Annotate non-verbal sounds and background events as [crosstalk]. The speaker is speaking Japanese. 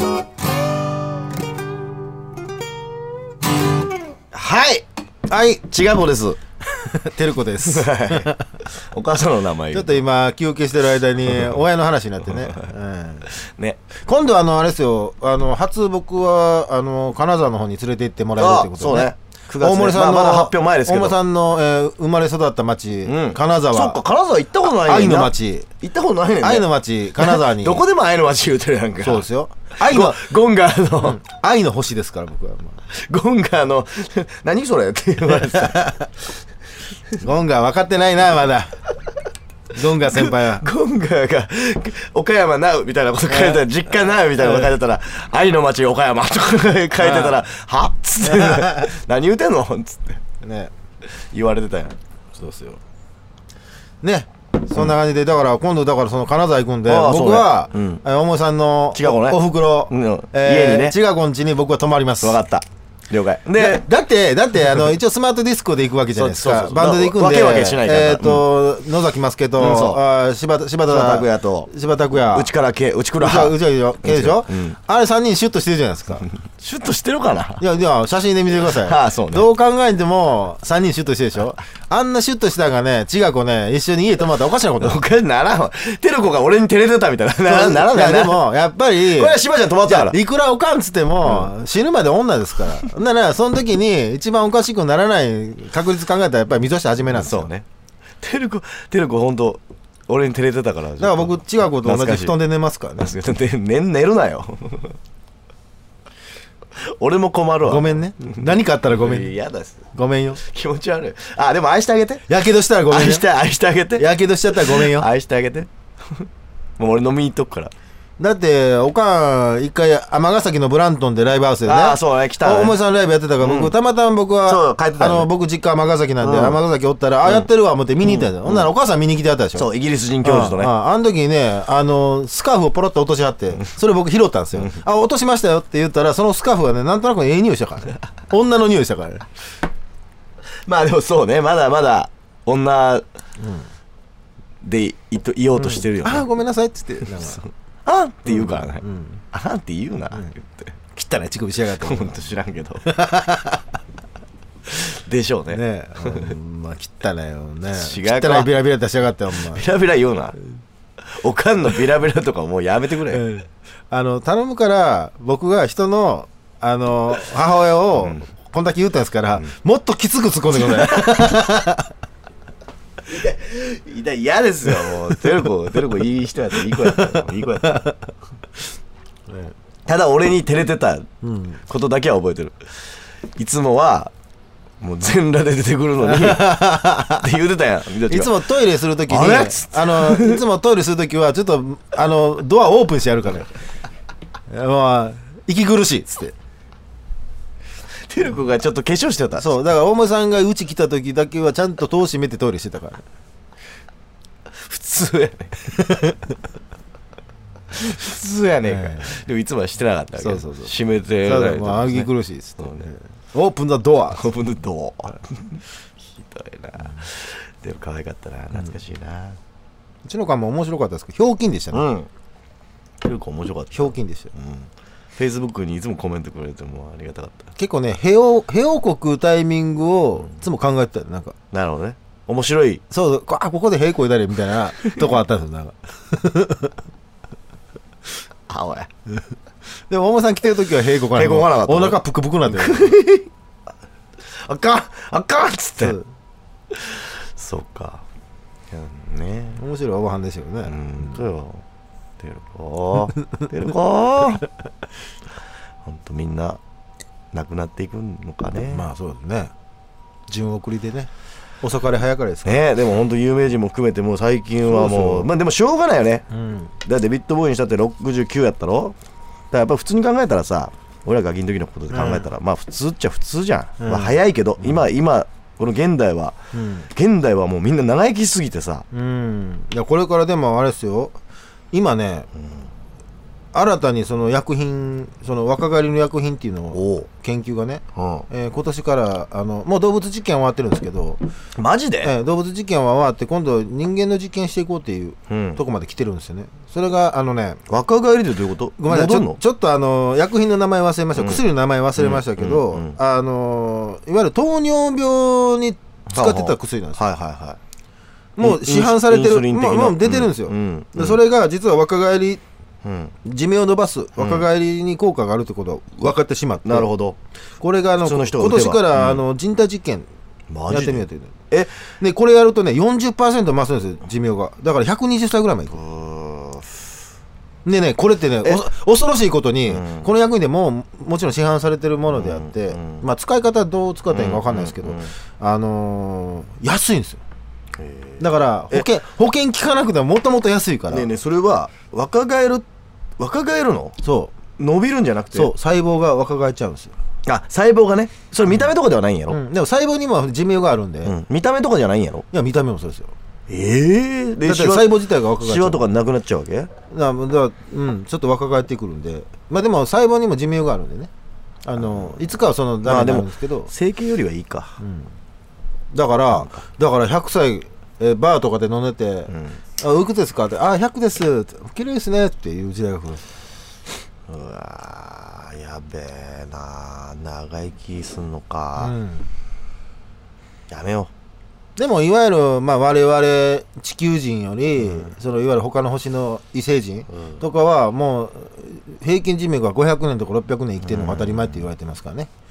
はいはい、違う方です。てる [laughs] こです。ちお母さんの名前ょっと今、休憩してる [laughs] 間に、親の話になってね。うんね。今度、あの、あれですよ、あの、初僕は、あの、金沢の方に連れて行ってもらえるってことあそうねね。9月ね大森さんの、まあまだ発表前ですけど大森さんの、えー生まれ育った町、うん。金沢。そっか、金沢行ったことないねん愛なの。町。行ったことないねんね愛の町、金沢に。 [laughs] どこでも愛の町言うてるやんか。そうですよ。愛愛のの、、ゴンガーの、うん愛の星ですから、僕は。ゴンガーの、何それって言われてた。ゴンガ分かってないな、まだ。ゴンガ [laughs] 先輩は。ゴンガーが、岡山なうみたいなこと書い [laughs] てたら、実家なうみたいなこと書いてたら、愛の町岡山と [laughs] か書いてたら、はっつって、何言うてんのつってね。言われてたやん。そうですよ。ね。そんな感じで、だから今度、だからその金沢行くんで、ああ僕は、そうねえーおもさんの違う子ねおふくろ、うん家にねちがこんちに僕は泊まります。わかった。了解。でで、だって、だって、[laughs] あの、一応スマートディスコで行くわけじゃないですそうそうか。そうバンドで行くんで。わけわけしないからえっと、野崎ますけうんそうと、あー柴田、柴柴田田拓也と柴田拓也。うちからけ、うちくうらち、うちは系でしょうんあれ3人シュッとしてるじゃない [laughs] ですか。シュッとしてるかないや、では写真で見てください。ああそうねどう考えても、3人シュッとしてるでしょあんなシュッとしたんがね、ちがこね、一緒に家泊まったらおかしなことおかしいならんわ。テルコが俺に照れてたみたいな。ならんならんならんいやでも、やっぱり、これはしばちゃん止まってたからいやいくらおかんっつっても、死ぬまで女ですから。ほんなら、その時に一番おかしくならない確率考えたら、やっぱり溝下始めなんですよ。そう。ね。テルコ、テルコほんと、俺に照れてたから。だだから僕、違うこと同じ布団で。で寝ますからね。懐かしいね寝るなよ。俺も困るわ。ごめんね。何かあったらごめんね。嫌です。ごめんよ。気持ち悪い。あ、でも愛してあげて。やけどしたらごめん愛よし。て、愛してあげて。やけどしちゃったらごめんよ。愛してあげて。もう俺飲みに行っとくから。だって、おかん、一回、尼崎のブラントンでライブハウスでね。ああ、そうね、来たね。おお前さんライブやってたから、僕、たまたま僕は、そう帰ってたあよねの、僕、実家尼崎なんで、うん尼崎おったら、あ、やってるわ、思って見に行ったんだよ。ほんなら、お母さん見に来てはったでしょ。そう、イギリス人教授とねあ。ああの時にね、あの、スカーフをポロッと落としはって、それ僕拾ったんですよ。あ、落としましたよって言ったら、そのスカーフがね、なんとなくええ匂いしたからね。女の匂いし [laughs] たからね。まあでもそうね、まだまだ女でいといようとしてるよね。あ、ごめんなさいって言って、なんか、あんって言うからね。うん。あんって言うな、言って。 [laughs] 汚い乳首しやがって。ほんと知らんけ [laughs] ど。でしょうね。ねえ、まあ、汚いよね。 [laughs] 違うか汚いビラビラ出しやがって、お前ビ。ラビラ言うな。おかんのビラビラと [laughs] かもうやめてくれ。あの頼むから僕が人のあの母親をこんだけ言うたんですから、もっときつく突っ込んでくださいいや嫌ですよ、もう。テル [laughs] コ、テルコいい人やった、いい子やった、いい子やった。ただ俺に照れてたことだけは覚えてる。いつもは、もう全裸で出てくるの [laughs] に、って言うてたやん、みどちいがつもトイレするときにあれあのいつもトイレするときはちょっとあのドアオープンしてやるからまあ息苦しいっつってテルコがちょっと化粧してた。そうだから大森さんがうち来たときだけはちゃんと戸を閉めてトイレしてたから普通やね普通やねんか、はいでもいつもはしてなかったわけそうそうそう閉めてたなだいともう息苦しいっつって、そうねオープンザドアオープンのドアひどいなでも可愛かったな懐かしいなうちの間も面白かったですけどひょうきんでしたね、うん結構面白かったひょうきんでしたうんフェイスブックにいつもコメントくれてもうありがたかった結構ねへをへをこくタイミングをいつも考えてたなんかなるほどね面白いそうそうこあここで平行いだれみたいなとこあったんですよなんかあおいでも大間さん来てる時は平行かな平行来なかったお腹プクプクなっ [laughs] てるあかんあかんっつってそうそうかいやね面白いおばはんでしたけどうね、ん、そうよ。出るか。 [laughs] 出るか。ほんとみんな、なくなっていくのかね。まあそうですね順送りでね遅かれ早かれですから、ねえでもほんと有名人も含めて、もう最近はもう、そうそうまあでもしょうがないよね。うん、だってビットボーイにしたって69やったろ。だからやっぱ普通に考えたらさ、俺らガキの時のことで考えたら、まあ普通っちゃ普通じゃん。うんまあ早いけど、今、今、この現代は、うん現代はもうみんな長生きしすぎてさ、うん、いやこれからでもあれですよ今ね、新たにその薬品その若返りの薬品っていうのをお研究がね、お、えー今年からあのもう動物実験は終わってるんですけど、うん、マジで、えー動物実験は終わって今度人間の実験していこうっていううんとこまで来てるんですよねそれがあのね若返りでどういうことごめんなさいち戻んょのちょっとあの薬品の名前忘れました、うん薬の名前忘れましたけど、うんうんうんあのいわゆる糖尿病に使ってた薬なんですよはいはいはもう市販されてインスるリン的もなうもう出てるんですよ、うんうんでそれが実は若返りい、うん、寿命を伸ばす若返りに効果があるってことが分かってしまって、なるほどこれがあの普通の人が打今てば年から、うんあの人体実験マやっジてみよでうというのえでこれやるとね40%増すんですよ寿命がだから120歳ぐらいまでいくうーんでねこれってねおそ恐ろしいことに、うんこの薬品でももちろん市販されてるものであって、うんうんまあ、使い方どう使ったらいいか分かんないですけど、うんうんうんあのー安いんですよえだから保険保険効かなくてももともと安いかーら、ねえねえそれは若返る若返るのそ伸びるんじゃなくうてそう細胞が若返っちゃうんですよ、あ細胞がねそれ見た目とかではないんやろ、うんでも細胞にも寿命があるんで、ういん見た目とかじゃないんやろや見た目もそうですよええでだってシワ細胞自体が若返っシちゃうワとかなくなっちゃうわけだからだからうん、ちょっと若返ってくるんで、まあ、でも細胞にも寿命があるんでねあのいつかはそのまダメあにでなるんもですけど、整形よりはいいか、だからだから100歳えーバーとかで飲んでてうん「あいくつですか?」って「あ100です」って「綺麗ですね」っていう時代が来るんですうわーやべえな長生きすんのうか、んやめよでもいわゆる、まあ、我々地球人より、そのいわゆる他の星の異星人とかはもう平均寿命が500年とか600年生きてるのが当たり前って言われてますからね、